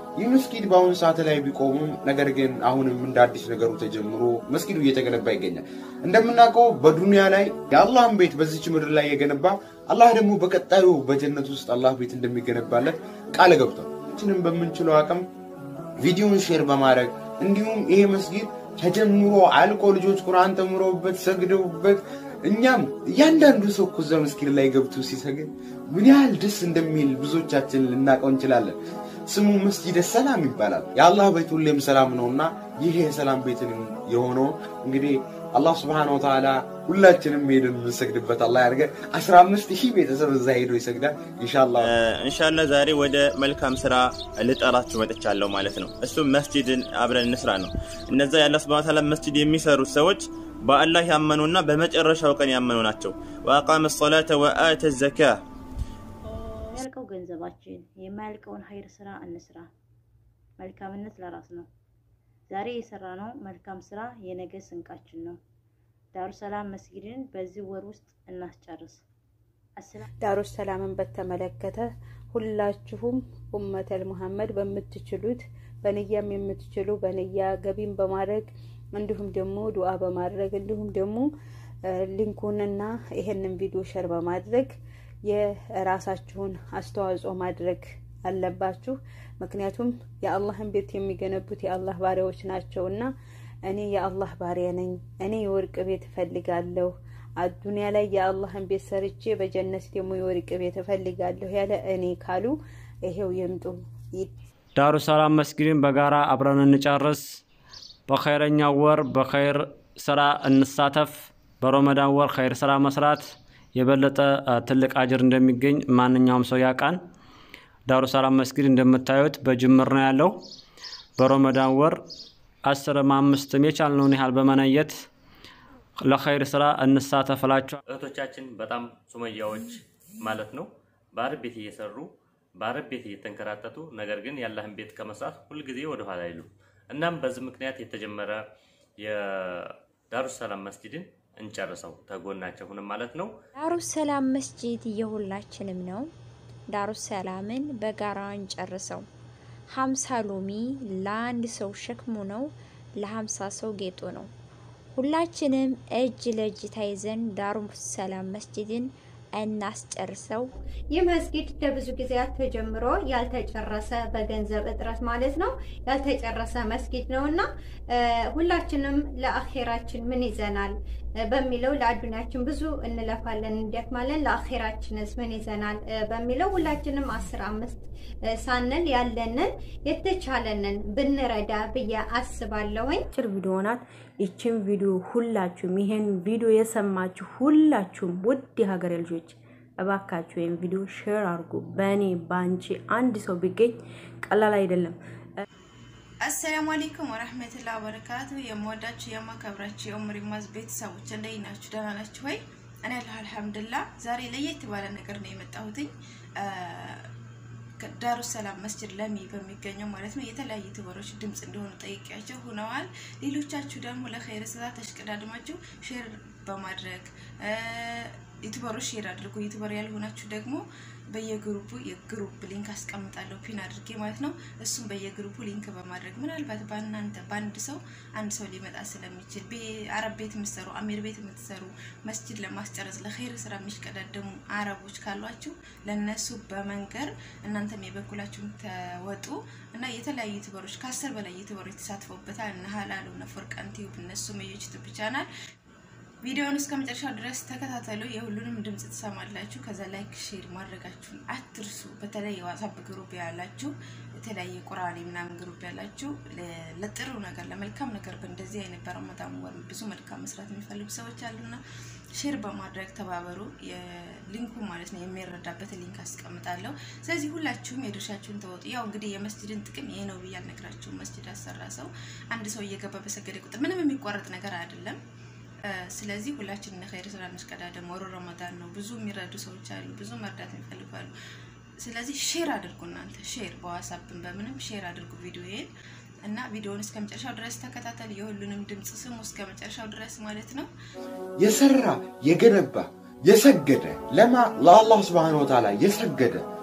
ይህ መስጊድ በአሁን ሰዓት ላይ ቢቆሙም ነገር ግን አሁንም እንደ አዲስ ነገሩ ተጀምሮ መስጊዱ እየተገነባ ይገኛል። እንደምናውቀው በዱንያ ላይ የአላህን ቤት በዚች ምድር ላይ የገነባ አላህ ደግሞ በቀጣዩ በጀነት ውስጥ አላህ ቤት እንደሚገነባለት ቃል ገብቷል። ችንም በምንችለው አቅም ቪዲዮን ሼር በማድረግ እንዲሁም ይሄ መስጊድ ተጀምሮ አልቆ ልጆች ቁርአን ተምረውበት ሰግደውበት እኛም እያንዳንዱ ሰው እኮ እዛ መስጊድ ላይ ገብቶ ሲሰግድ ምን ያህል ደስ እንደሚል ብዙዎቻችን ልናውቀው እንችላለን። ስሙ መስጂደ ሰላም ይባላል። የአላህ ቤት ሁሌም ሰላም ነውና ይህ የሰላም ቤት የሆነው እንግዲህ አላህ ስብሐነሁ ወተዓላ ሁላችንም ሄደን የምንሰግድበት አላህ ያድርገን። 15 ሺህ ቤተሰብ እዛ ሄዶ ይሰግዳል ኢንሻአላህ። እንሻላ ዛሬ ወደ መልካም ስራ ልጠራችሁ መጥቻለሁ ማለት ነው። እሱም መስጂድን አብረን እንስራ ነው። እነዛ የአላህ ሱብሃነሁ ወተዓላ መስጂድ የሚሰሩት ሰዎች በአላህ ያመኑና በመጨረሻው ቀን ያመኑ ናቸው። ወአቃመ ሰላተ ወአተ ዘካ የሚያልቀው ገንዘባችን የማያልቀውን ሀይር ስራ እንስራ። መልካምነት ለራስ ነው። ዛሬ የሰራ ነው መልካም ስራ የነገ ስንቃችን ነው። ዳሩ ሰላም መስጊድን በዚህ ወር ውስጥ እናስጨርስ። ዳሩ ሰላምን በተመለከተ ሁላችሁም ኡመተል ሙሐመድ በምትችሉት በንያም የምትችሉ በንያ ገቢም በማድረግ እንዲሁም ደግሞ ዱዓ በማድረግ እንዲሁም ደግሞ ሊንኩንና ይሄንን ቪዲዮ ሸር በማድረግ የራሳችሁን አስተዋጽኦ ማድረግ አለባችሁ። ምክንያቱም የአላህን ቤት የሚገነቡት የአላህ ባሪያዎች ናቸው እና እኔ የአላህ ባሪያ ነኝ፣ እኔ የወርቅ ቤት እፈልጋለሁ፣ አዱንያ ላይ የአላህን ቤት ሰርቼ በጀነት ደግሞ የወርቅ ቤት እፈልጋለሁ ያለ እኔ ካሉ ይሄው ይምጡ። ዳሩ ሰላም መስጊድን በጋራ አብረን እንጨርስ። በኸይረኛው ወር በኸይር ስራ እንሳተፍ። በረመዳን ወር ኸይር ስራ መስራት የበለጠ ትልቅ አጅር እንደሚገኝ ማንኛውም ሰው ያውቃል። ዳሩ ሰላም መስጊድ እንደምታዩት በጅምር ነው ያለው። በረመዳን ወር አስርም አምስትም የቻልነውን ያህል በመነየት ለኸይር ስራ እንሳተፍላቸው። እህቶቻችን በጣም ሱመያዎች ማለት ነው በአረብ ቤት እየሰሩ በአረብ ቤት እየተንከራተቱ ነገር ግን የአላህን ቤት ከመስራት ሁልጊዜ ወደኋላ አይሉ። እናም በዚህ ምክንያት የተጀመረ የዳሩ ሰላም መስጂድን እንጨርሰው ተጎናቸው ሁንም ማለት ነው። ዳሩ ሰላም መስጂድ የሁላችንም ነው። ዳሩ ሰላምን በጋራ እንጨርሰው። ሀምሳ ሎሚ ለአንድ ሰው ሸክሙ ነው፣ ለሀምሳ ሰው ጌጡ ነው። ሁላችንም እጅ ለእጅ ታይዘን ዳሩ ሰላም መስጂድን እናስጨርሰው። ይህ መስጊድ ለብዙ ጊዜያት ተጀምሮ ያልተጨረሰ በገንዘብ እጥረት ማለት ነው ያልተጨረሰ መስጊድ ነው እና ሁላችንም ለአኼራችን ምን ይዘናል በሚለው ለአዱኒያችን ብዙ እንለፋለን እንደክማለን፣ ለአኼራችንስ ምን ይዘናል በሚለው ሁላችንም አስር አምስት ሳንል ያለንን የተቻለንን ብንረዳ ብዬ አስባለሁኝ። አጭር ቪዲዮ ናት። ይችን ቪዲዮ ሁላችሁም ይሄን ቪዲዮ የሰማችሁ ሁላችሁም ውድ የሀገሬ ልጆች እባካችሁ ይህን ቪዲዮ ሼር አድርጉ። በእኔ በአንቺ አንድ ሰው ቢገኝ ቀላል አይደለም። አሰላሙ አለይኩም ወረህመቱላ ወበረካቱ። የምወዳችሁ የማከብራችሁ የኡምር ማዝ ቤተሰቦች እንደት ናችሁ? ደህና ናችሁ ወይ? እኔ ያለሁ አልሐምዱሊላህ። ዛሬ ለየት ባለ ነገር ነው የመጣሁትኝ ዳሩ ሰላም መስጅድ ለሚ በሚገኘው ማለት ነው የተለያዩ ዩቱበሮች ድምፅ እንደሆኑ ጠይቂያቸው ሆነዋል። ሌሎቻችሁ ደግሞ ለኸይር ስራ ተሽቀዳድማችሁ ሼር በማድረግ ዩቱበሮች ሼር አድርጉ። ዩቱበር ያልሆናችሁ ደግሞ በየግሩፑ የግሩፕ ሊንክ አስቀምጣለሁ ፒን አድርጌ ማለት ነው። እሱም በየግሩፑ ሊንክ በማድረግ ምናልባት በእናንተ በአንድ ሰው አንድ ሰው ሊመጣ ስለሚችል አረብ ቤት የምትሰሩ አሚር ቤት የምትሰሩ መስጅድ ለማስጨረስ ለኸይር ስራ የሚሽቀዳደሙ አረቦች ካሏችሁ ለነሱ በመንገር እናንተም የበኩላችሁን ተወጡ እና የተለያዩ ዩቱበሮች ከአስር በላይ ዩቱበሮች ተሳትፈውበታል። እነ ሀላሉ እነ ፎርቃን እነሱ መዮች ቻናል ቪዲዮውን እስከ መጨረሻው ድረስ ተከታተሉ። የሁሉንም ድምፅ ትሰማላችሁ። ከዛ ላይክ ሼር ማድረጋችሁን አትርሱ። በተለይ የዋትሳፕ ግሩፕ ያላችሁ የተለያየ ቁርአን ምናምን ግሩፕ ያላችሁ ለጥሩ ነገር ለመልካም ነገር በእንደዚህ አይነት በረመዳን ወር ብዙ መልካም መስራት የሚፈልጉ ሰዎች አሉና ሼር በማድረግ ተባበሩ። የሊንኩ ማለት ነው የሚረዳበት ሊንክ አስቀምጣለሁ። ስለዚህ ሁላችሁም የድርሻችሁን ተወጡ። ያው እንግዲህ የመስጅድን ጥቅም ይሄ ነው ብዬ አልነግራችሁም። መስጅድ አሰራ ሰው አንድ ሰው እየገባ በሰገደ ቁጥር ምንም የሚቋረጥ ነገር አይደለም። ስለዚህ ሁላችንም ለኸይር ስራ እንሽቀዳደም። ወሩ ረመዳን ነው። ብዙ የሚረዱ ሰዎች አሉ፣ ብዙ መርዳት የሚፈልጋሉ። ስለዚህ ሼር አድርጉ። እናንተ ሼር በዋትሳፕን በምንም ሼር አድርጉ ቪዲዮዬን እና ቪዲዮውን እስከ መጨረሻው ድረስ ተከታተሉ። የሁሉንም ድምፅ ስሙ እስከ መጨረሻው ድረስ ማለት ነው። የሰራ የገነባ የሰገደ ለማ ለአላህ ስብሓን ወተዓላ የሰገደ